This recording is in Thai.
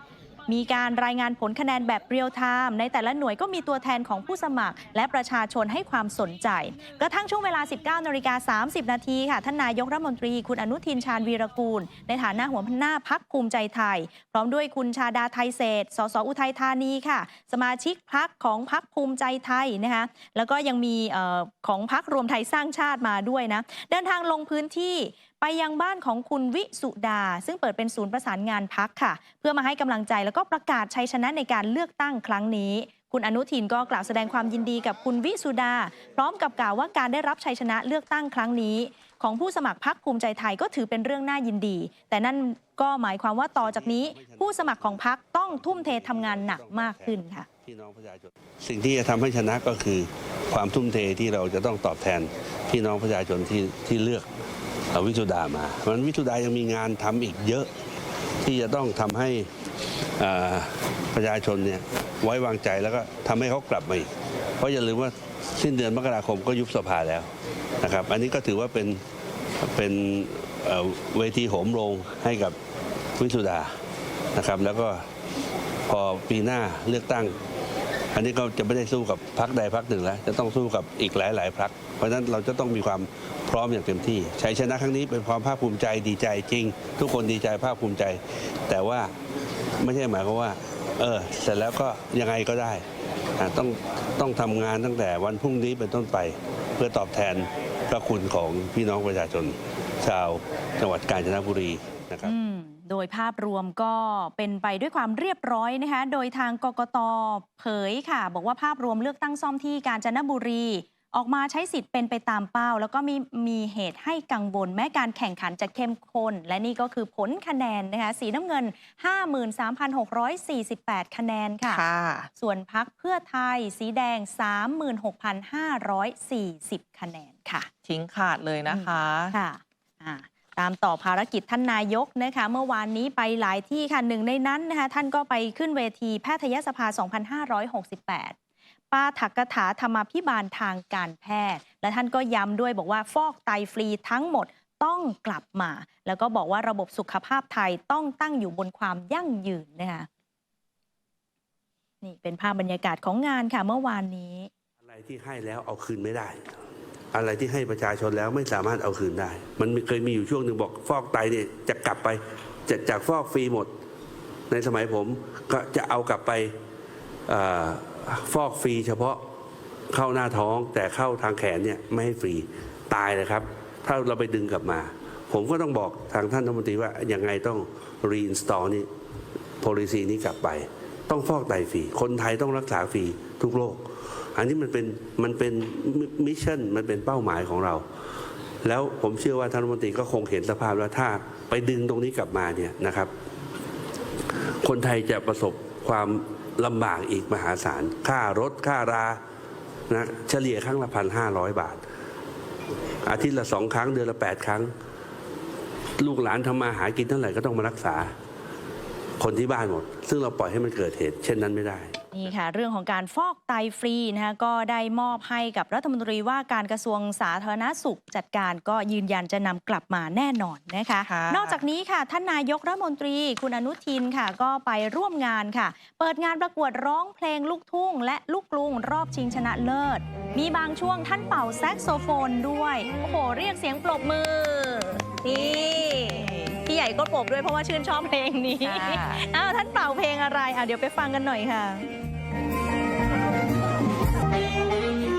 มีการรายงานผลคะแนนแบบเรียลไทม์ในแต่ละหน่วยก็มีตัวแทนของผู้สมัคร และประชาชนให้ความสนใจ กระทั่งช่วงเวลา 19นาฬิกา30 นาทีค่ะ ท่านนายกรัฐมนตรี คุณอนุทินชาญวีรกูล ในฐานะหัวหน้าพักภูมิใจไทย พร้อมด้วยคุณชาดาไทยเศษ สสอุทัยธานีค่ะ สมาชิกพักของพักภูมิใจไทยนะคะแล้วก็ยังมีออของพักรวมไทยสร้างชาติมาด้วยนะเดินทางลงพื้นที่ ไปยังบ้านของคุณวิสุดา ซึ่งเปิดเป็นศูนย์ประสานงานพักค่ะ เพื่อมาให้กำลังใจแล้วก็ประกาศชัยชนะในการเลือกตั้งครั้งนี้ คุณอนุทินก็กล่าวแสดงความยินดีกับคุณวิสุดา พร้อมกับกล่าวว่าการได้รับชัยชนะเลือกตั้งครั้งนี้ ของผู้สมัครพักภูมิใจไทยก็ถือเป็นเรื่องน่ายินดี แต่นั่นก็หมายความว่าต่อจากนี้ ผู้สมัครของพักต้องทุ่มเททำงานหนักมากขึ้นค่ะพี่น้องประชาชนสิ่งที่จะทำให้ชนะก็คือ ความทุ่มเทที่เราจะต้องตอบแทนพี่น้องประชาชนที่ที่เลือก เอ่อวิสุดามาเพราะฉะนั้นวิสุดายังมีงานทำอีกเยอะ ที่จะต้องทำให้ประชาชนเนี่ยไว้วางใจแล้วก็ทำให้เขากลับมาอีก เพราะอย่าลืมว่าสิ้นเดือนมกราคมก็ยุบสภาแล้วนะครับ อันนี้ก็ถือว่าเป็นเป็นเอ่อเวทีโหมโรงให้กับวิสุดานะครับ แล้วก็พอปีหน้าเลือกตั้ง อันนี้ก็จะไม่ได้สู้กับพรรคใดพรรคหนึ่งแล้ว จะต้องสู้กับอีกหลาย ๆพรรคเพราะฉะนั้นเราจะต้องมีความพร้อมอย่างเต็มที่ชัยชนะครั้งนี้เป็นความภาคภูมิใจดีใจจริง ทุกคนดีใจภาคภูมิใจ แต่ว่าไม่ใช่หมายความว่า เออ เสร็จแล้วก็ยังไงก็ได้ต้องต้องทำงานตั้งแต่วันพรุ่งนี้เป็นต้นไป เพื่อตอบแทนพระคุณของพี่น้องประชาชน ชาวจังหวัดกาญจนบุรีนะครับ โดยภาพรวมก็เป็นไปด้วยความเรียบร้อยนะคะ โดยทางกกตเผยค่ะ บอกว่าภาพรวมเลือกตั้งซ่อมที่กาญจนบุรี ออกมาใช้สิทธิ์เป็นไปตามเป้า แล้วก็มีมีเหตุให้กังวลแม้การแข่งขันจะเข้มข้น และนี่ก็คือผลคะแนนนะคะ สีน้ำเงิน 53,648 คะแนนค่ะค่ะส่วนพักเพื่อไทยสีแดง 36,540 คะแนนค่ะ ทิ้งขาดเลยนะคะค่ะอ่า ตามต่อภารกิจท่านนายกนะคะเมื่อวานนี้ไปหลายที่ค่ะหนึ่งในนั้นนะคะท่านก็ไปขึ้นเวทีแพทยสภา 2568 ปาถักกถาธรรมพิบาลทางการแพทย์ และท่านก็ย้ำด้วยบอกว่าฟอกไตฟรีทั้งหมดต้องกลับมา แล้วก็บอกว่าระบบสุขภาพไทยต้องตั้งอยู่บนความยั่งยืนนะคะนี่เป็นภาพบรรยากาศของงานค่ะเมื่อวานนี้ อะไรที่ให้แล้วเอาคืนไม่ได้ อะไรที่ให้ประชาชนแล้วไม่สามารถเอาคืนได้ มันมเคยมีอยู่ช่วงหนึ่งบอกฟอกไตเนี่ยจะกลับไปจะจากฟอกฟรีหมด ในสมัยผมก็จะเอากลับไปอฟอกฟรีเฉพาะเข้าหน้าท้องแต่เข้าทางแขนเนี่ยไม่ให้ฟรีตายเลยครับ ถ้าเราไปดึงกลับมา ผมก็ต้องบอกทางท่านรัฐมนตรีว่ายังไงต้อง reinstall นี่ policy นี้กลับไป ต้องฟอกไตฟรีคนไทยต้องรักษาฟรีทุกโรค อันนี้มันเป็นมันเป็นมิชชั่นมันเป็นเป้าหมายของเรา แล้วผมเชื่อว่าท่านรัฐมนตรีก็คงเห็นสภาพแล้วถ้าไปดึงตรงนี้กลับมาเนี่ยนะครับ คนไทยจะประสบความลำบากอีกมหาศาล ค่ารถค่ารานะเฉลี่ยครั้งละพันห้าร้อยบาท อาทิตย์ละสองครั้งเดือนละแปดครั้ง ลูกหลานทำมาหากินเท่าไหร่ก็ต้องมารักษา คนที่บ้านหมด ซึ่งเราปล่อยให้มันเกิดเหตุ เช่นนั้นไม่ได้ นี่ค่ะ เรื่องของการฟอกไตฟรีนะคะก็ได้มอบให้กับรัฐมนตรีว่าการกระทรวงสาธารณสุขจัดการก็ยืนยันจะนำกลับมาแน่นอนนะคะค่ะนอกจากนี้ค่ะ ท่านนายกรัฐมนตรีคุณอนุทินค่ะ ก็ไปร่วมงานค่ะ เปิดงานประกวดร้องเพลงลูกทุ่ง และลูกกรุงรอบชิงชนะเลิศ มีบางช่วงท่านเป่าแซกโซโฟนด้วย โอ้โห เรียกเสียงปรบมือนี่พี่ใหญ่ก็ปรบด้วยเพราะว่าชื่นชอบเพลงนี้ค่ะอ้าวท่านเป่าเพลงอะไรอะเดี๋ยวไปฟังกันหน่อยค่ะ